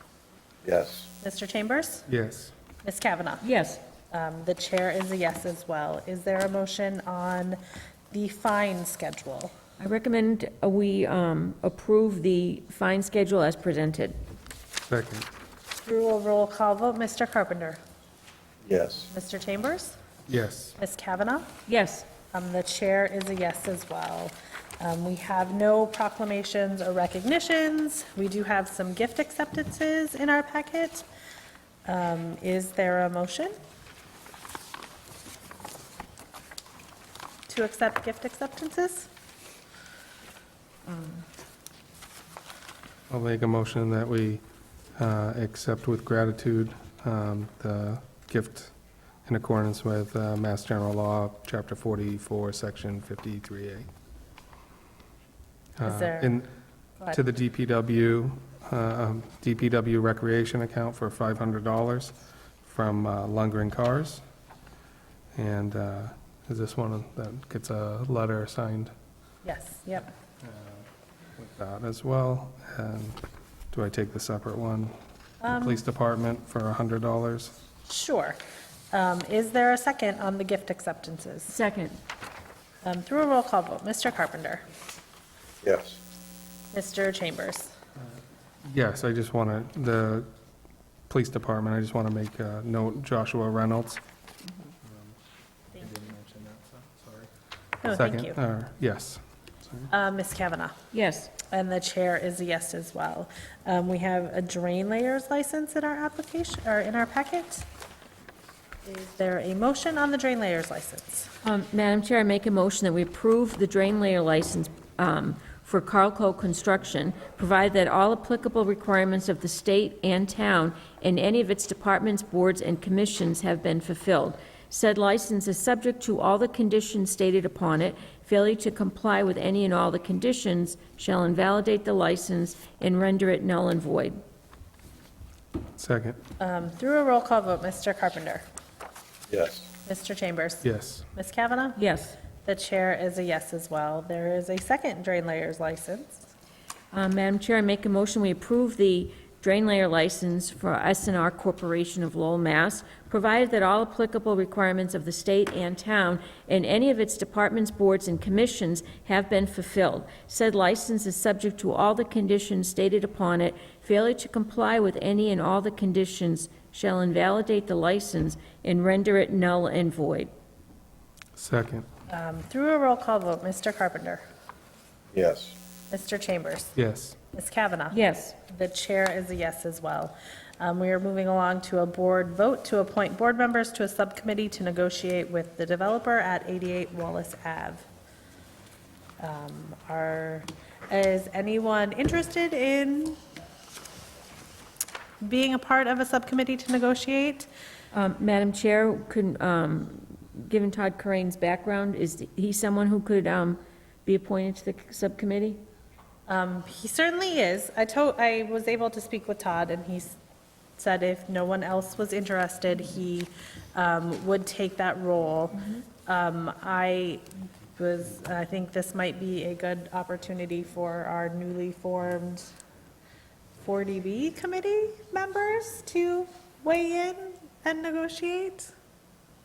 Yes. Mr. Chambers? Yes. Ms. Kavanaugh? Yes. Um, The chair is a yes as well. Is there a motion on the fine schedule? I recommend uh, we um, approve the fine schedule as presented. Second. Through a roll call vote, Mr. Carpenter? Yes. Mr. Chambers? Yes. Ms. Kavanaugh? Yes. Um, The chair is a yes as well. Um, We have no proclamations or recognitions. We do have some gift acceptances in our packet. Um, Is there a motion? To accept gift acceptances? I'll make a motion that we uh, accept with gratitude um, the gift in accordance with uh, Mass General Law, Chapter 44, Section 53A. Uh, there- in- Go ahead. To the DPW, uh, um, DPW Recreation Account for $500 from uh, Lundgren Cars. And uh, is this one that gets a letter signed? Yes, yep. with that as well. And do I take the separate one? The Um, Police Department for $100. Sure. Um, Is there a second on the gift acceptances? Second. Um, Through a roll call vote, Mr. Carpenter, Yes. Mr. Chambers, Yes, I just want to, the Police Department, I just want to make a note, Joshua Reynolds. I Thank didn't mention that, No, sorry. Oh, thank you. Second, or, yes. Sorry. Uh, Ms. Kavanaugh, Yes. and the chair is a yes as well. Um, We have a drain layers license in our application, or in our packet. Is there a motion on the drain layers license? Um, Madam Chair, I make a motion that we approve the drain layer license um, for Carlco Construction, provided that all applicable requirements of the state and town and any of its departments, boards, and commissions have been fulfilled. Said license is subject to all the conditions stated upon it. Failure to comply with any and all the conditions shall invalidate the license and render it null and void. Second, Um, Through a roll call vote, Mr. Carpenter, Yes. Mr. Chambers, yes. Ms. Kavanaugh, Yes. the chair is a yes as well. There is a second drain layers license. Uh, Madam Chair, I make a motion, we approve the drain layer license for s and R Corporation of Lowell, Mass., provided that all applicable requirements of the state and town and any of its departments, boards, and commissions have been fulfilled. Said license is subject to all the conditions stated upon it. Failure to comply with any and all the conditions shall invalidate the license and render it null and void. Second, Um, Through a roll call vote, Mr. Carpenter, Yes. Mr. Chambers, yes. Ms. Kavanaugh. Yes. The chair is a yes as well. Um, We are moving along to a board vote to appoint board members to a subcommittee to negotiate with the developer at 88 Wallace Ave. Um, Are, is anyone interested in being a part of a subcommittee to negotiate? Um, Madam Chair, could, um, given Todd Corain's background, is he someone who could um, be appointed to the subcommittee? Um, He certainly is. I told, I was able to speak with Todd, and he s- said if no one else was interested, he um, would take that role. Um, I was, I think this might be a good opportunity for our newly formed 40B committee members to weigh in and negotiate.